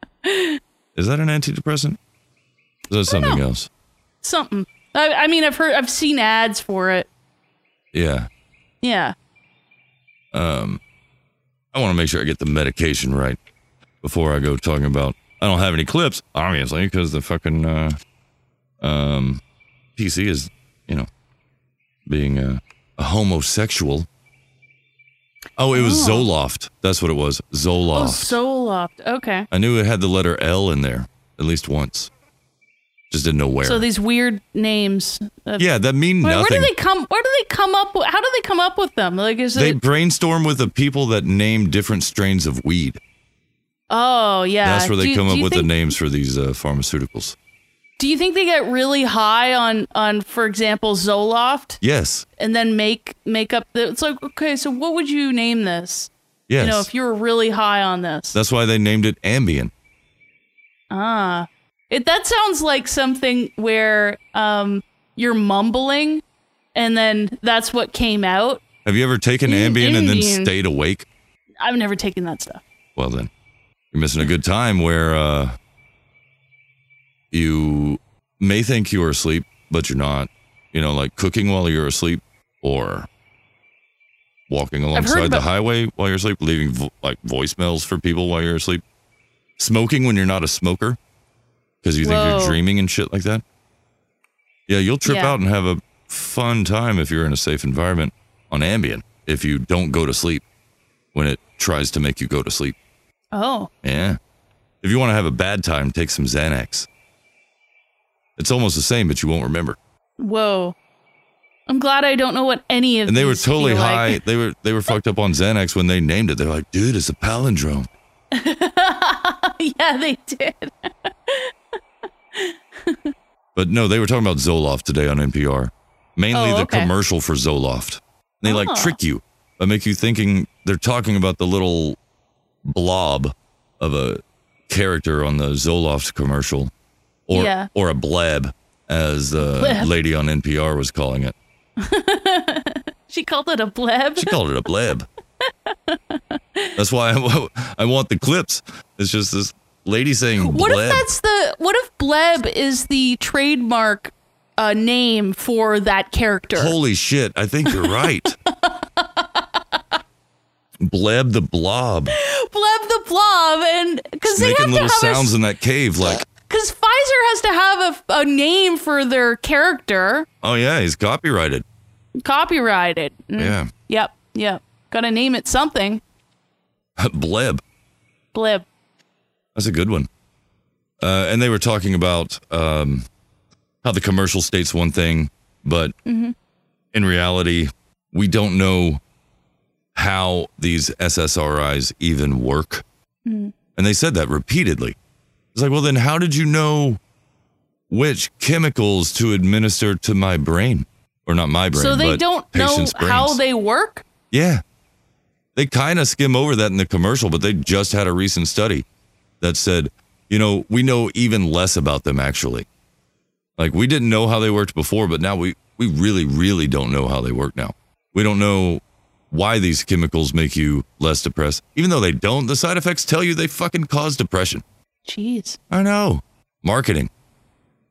Is that an antidepressant? Is that something else? Something. I, I mean, I've heard, I've seen ads for it. Yeah. Yeah. Um, I want to make sure I get the medication right before I go talking about. I don't have any clips, obviously, because the fucking uh, um, PC is, you know, being a, a homosexual. Oh, it was Zoloft. That's what it was. Zoloft. Oh, Zoloft. Okay. I knew it had the letter L in there at least once. Just didn't know where. So these weird names. uh, yeah, that mean Wait, Where nothing. do they come? Where do they come up? With, how do they come up with them? Like, is They it? brainstorm with the people that name different strains of weed. Oh, yeah. That's where they Do- come do up you with think- the names for these uh, pharmaceuticals. Do you think they get really high on on, for example, Zoloft, Yes. and then make make up the? It's like, okay, so what would you name this? Yes. You know, if you were really high on this, That's why they named it Ambien. ah, it that sounds like something where um you're mumbling, and then that's what came out. Have you ever taken Ambien and then Ambien. stayed awake? I've never taken that stuff. Well, then you're missing a good time where uh, you may think you are asleep, but you're not. You know, like cooking while you're asleep or walking alongside the about- highway while you're asleep, leaving vo- like voicemails for people while you're asleep, smoking when you're not a smoker because you think Whoa. you're dreaming and shit like that. Yeah, you'll trip Yeah. out and have a fun time if you're in a safe environment on Ambien if you don't go to sleep when it tries to make you go to sleep. Oh, Yeah. If you want to have a bad time, take some Xanax. It's almost the same, but you won't remember. whoa! I'm glad I don't know what any of And they were these totally feel like. high. They were they were fucked up on Xanax when they named it. They're like, dude, it's a palindrome. yeah, they did. But no, they were talking about Zoloft today on NPR. Mainly Oh, the okay. commercial for Zoloft. They Ah. like trick you by make you thinking they're talking about the little blob of a character on the Zoloft commercial, or Yeah. or a bleb, as the Bleb. lady on NPR was calling it. She called it a bleb. She called it a bleb. That's why I, I want the clips. It's just this lady saying What bleb. if that's the what if bleb is the trademark uh, name for that character? Holy shit! I think you're right. bleb the blob. bleb the blob, and because It's they have making to little have sounds in that cave, like, because Pfizer has to have a, a name for their character oh yeah, he's copyrighted. copyrighted. Mm. Yeah, Yep. Yep. Got to name it something. bleb. Bleb. That's a good one. Uh, and they were talking about um, how the commercial states one thing, but Mhm. in reality, we don't know how these SSRIs even work. Mm. And they said that repeatedly. It's like, well, then how did you know which chemicals to administer to my brain? Or not my brain. so they but don't know patients' how brains. they work. Yeah. They kind of skim over that in the commercial, but they just had a recent study that said, you know, we know even less about them actually. Like we didn't know how they worked before, but now we we really really don't know how they work now. We don't know why these chemicals make you less depressed. Even though they don't, the side effects tell you they fucking cause depression. Jeez. I know. Marketing.